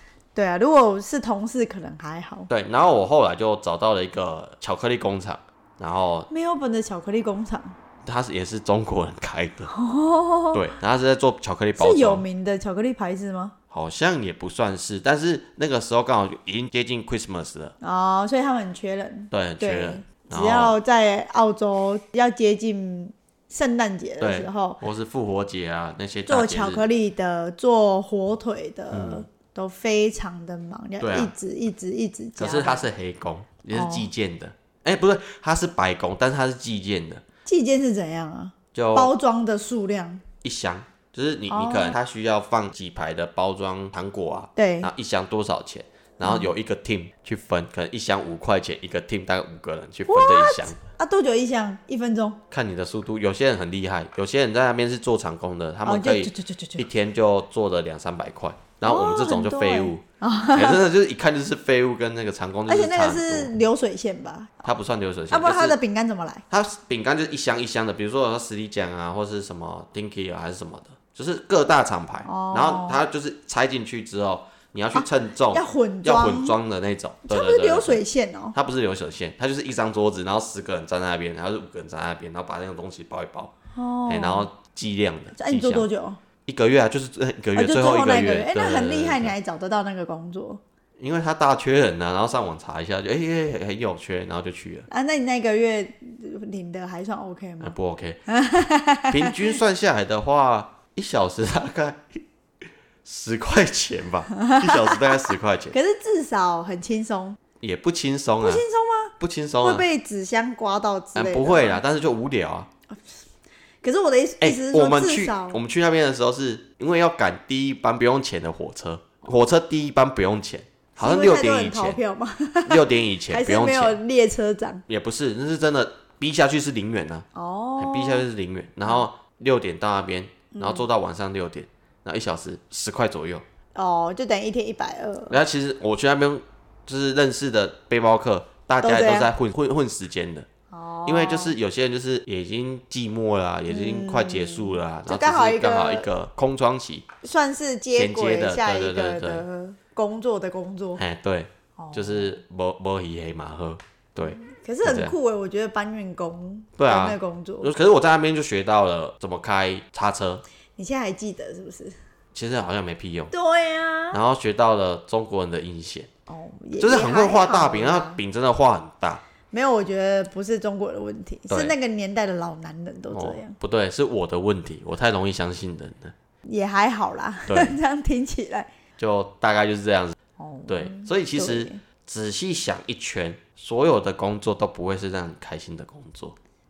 对啊，如果是同事可能还好。对，然后我后来就找到了一个巧克力工厂，然后没有本的巧克力工厂它是也是中国人开的，对，然后它是在做巧克力包哦是有装，名的巧克力牌子吗？好像也不算是，但是那个时候刚好就已经接近 Christmas 了，哦，所以他们很缺人。对，很缺对人，，只然后要在澳洲要接近圣诞节的对时候，或是复活节啊那些大做节巧日克力的、做火腿的、都非常的忙，要嗯对啊一直一直一直加可班。是它是黑工，也是哦计件的，哎、不对，它是白工，但是它是计件的，寄件是怎样啊？就包装的数量，一箱，就是你哦你可能它需要放几排的包装糖果啊，对然后一箱多少钱，然后有一个 team 去分，可能一箱五块钱，一个 team 大概五个人去分这一箱，啊，多久一箱？一分钟？看你的速度。有些人很厉害，有些人在那边是做长工的，他哦，们就可就以就就就一就天就做了两三百块，然后我们这种就哦很多废物，哎真的就是一看就是废物，跟那个长工就而且差那个很是多。流水线吧？它不算流水线，啊，不然就它嗯是的饼干怎么来？它饼干就是一箱一箱的，比如说有士力酱啊，或是什么 Dinky 啊，还是什么的，就是各大厂牌。哦啊然后它就是拆进去之后，你要去称重，要混哦要装，混装的那种。对它对不是对流对水线哦。它不是流水线，它就是一张桌子，然后十个人站在那边，然后是五个人站在那边，然后把那个东西包一包，哦哎、，然后计量的。哎，你做计箱多久？一个月啊，就是呃一个啊月，就后一那月，哎，那对很厉害，。对你对对还找得到那个工作因为它大缺人啊，然后上网查一下，就哎、哎哎很有缺，然后就去了。啊？那你那个月领的还算 OK 哎吗？不 OK，平均算下来的话，一小时大概十块钱 吧，一小时大概十块钱，可是至少很轻松，也不轻松不啊轻，松吗？不轻松会啊，被纸箱刮到之嗯类的？不会啦，但是就无聊啊，可是我的意思哎、意思是我说，们至去少我们去那边的时候，是因为要赶第一班不用钱的火车，火车第一班不用钱，好像是因六为太多点以人逃前，票嘛，六点以 还前不是用没有钱，列车长也不是，那是真的逼下去是零元啊，哦，逼下去是零元，然后六点到那边，然后坐到晚上六点，然后一小时十块左右。哦，就等于一天一百二，然后其实我去那边就是认识的背包客，大家都也这都样是在混混混时间的。哦，因为就是有些人就是也已经寂寞啦、也已经快结束了啊、嗯就然刚后好只是一个刚好一个空窗期，算是接轨衔接的下一对对个对对的工作的工作。哎，对，哦就是摸摸黑黑马喝，对。可是很酷哎，我觉得搬运工对啊的那个工作，可是我在那边就学到了怎么开叉车，你现在还记得是不是？其实好像没屁用。对啊，然后学到了中国人的阴险，哦，也嗯就是很会画大饼，也还好然啊后啦饼真的画很大。没有，我觉得不是中国的问题，对是那个年代的老男人都这样，哦不对，是我的问题，我太容易相信人了。也还好啦。对 这样听起来，就大概就是这样子。哦，对，所以其实对仔细想一圈，所有的工作都不会是让你开心的工作。